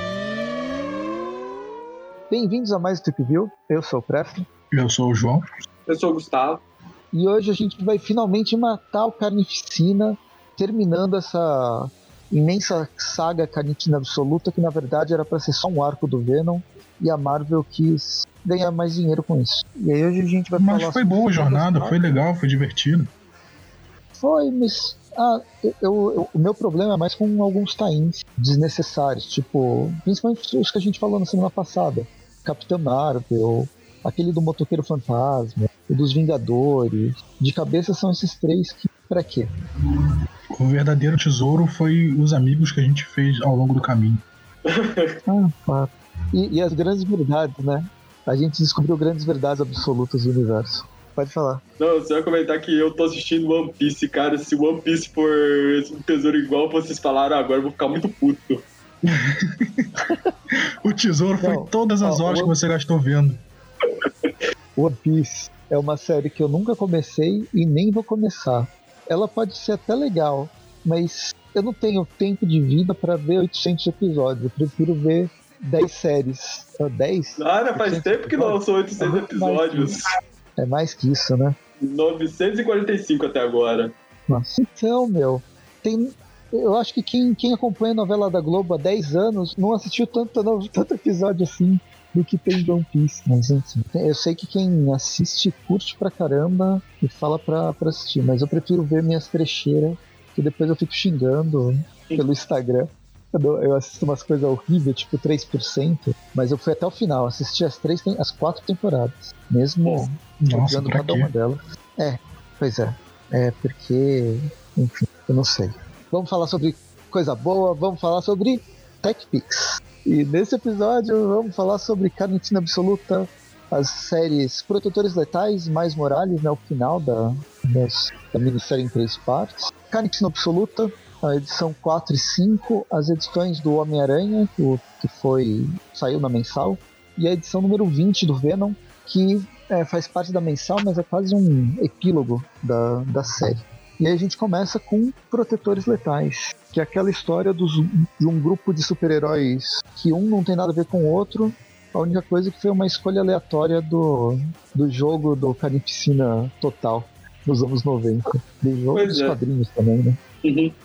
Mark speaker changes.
Speaker 1: Bem-vindos a mais um Trip View. Eu sou o Preston.
Speaker 2: Eu sou o João.
Speaker 3: Eu sou o Gustavo.
Speaker 1: E hoje a gente vai finalmente matar o Carnificina, terminando essa imensa saga Carnificina Absoluta, que na verdade era para ser só um arco do Venom, e a Marvel quis ganhar mais dinheiro com isso. E aí hoje a gente vai
Speaker 2: Mas
Speaker 1: falar
Speaker 2: foi
Speaker 1: sobre
Speaker 2: boa a jornada, foi legal, foi divertido.
Speaker 1: Foi, mas. Ah, eu, eu- o meu problema é mais com alguns tains desnecessários, tipo, principalmente os que a gente falou na semana passada. Capitã Marvel, aquele do Motoqueiro Fantasma, o dos Vingadores. De cabeça são esses três que. Pra quê?
Speaker 2: O verdadeiro tesouro foi os amigos que a gente fez ao longo do caminho.
Speaker 1: Ah, claro. E, e as grandes verdades, né? A gente descobriu grandes verdades absolutas do universo. Pode falar.
Speaker 3: Não, você vai comentar que eu tô assistindo One Piece, cara. Se One Piece for esse tesouro igual vocês falaram agora, eu vou ficar muito puto.
Speaker 2: O tesouro foi todas as
Speaker 1: ó,
Speaker 2: horas
Speaker 1: o-
Speaker 2: que você gastou vendo.
Speaker 1: One Piece é uma série que eu nunca comecei e nem vou começar. Ela pode ser até legal, mas eu não tenho tempo de vida pra ver 800 episódios. Eu prefiro ver 10 séries. Ah, 10?
Speaker 3: Cara, faz
Speaker 1: 800
Speaker 3: tempo que não são 800
Speaker 1: É muito mais
Speaker 3: episódios.
Speaker 1: É mais que isso, né?
Speaker 3: 945 até agora.
Speaker 1: Nossa. Então, meu, tem. Eu acho que quem, quem acompanha a novela da Globo há 10 anos não assistiu tanto, tanto episódio assim do que tem de One Piece. Mas enfim, eu sei que quem assiste curte pra caramba e fala pra, pra assistir, mas eu prefiro ver minhas trecheiras, que depois eu fico xingando pelo Instagram. Eu assisto umas coisas horríveis, tipo 3%, mas eu fui até o final, assisti as três, as quatro temporadas, mesmo
Speaker 2: Nossa,
Speaker 1: cada
Speaker 2: quê?
Speaker 1: uma delas. É, pois é. É porque, enfim, eu não sei. Vamos falar sobre coisa boa, vamos falar sobre TechPix. E nesse episódio vamos falar sobre Carnitina Absoluta, as séries Protetores Letais, Mais Morales, né, o final da, das- da minissérie em três partes. Carnitina Absoluta, a edição 4 e 5, as edições do Homem-Aranha, que foi saiu na mensal, e a edição número 20 do Venom, que é, faz parte da mensal, mas é quase um epílogo da, da série. E aí a gente começa com Protetores Letais, que é aquela história dos, de um grupo de super-heróis que um não tem nada a ver com o outro. A única coisa é que foi uma escolha aleatória do, do jogo do Carnificina Total, nos anos 90. Do jogo
Speaker 3: Pois
Speaker 1: dos
Speaker 3: é.
Speaker 1: quadrinhos também, né?
Speaker 3: Uhum.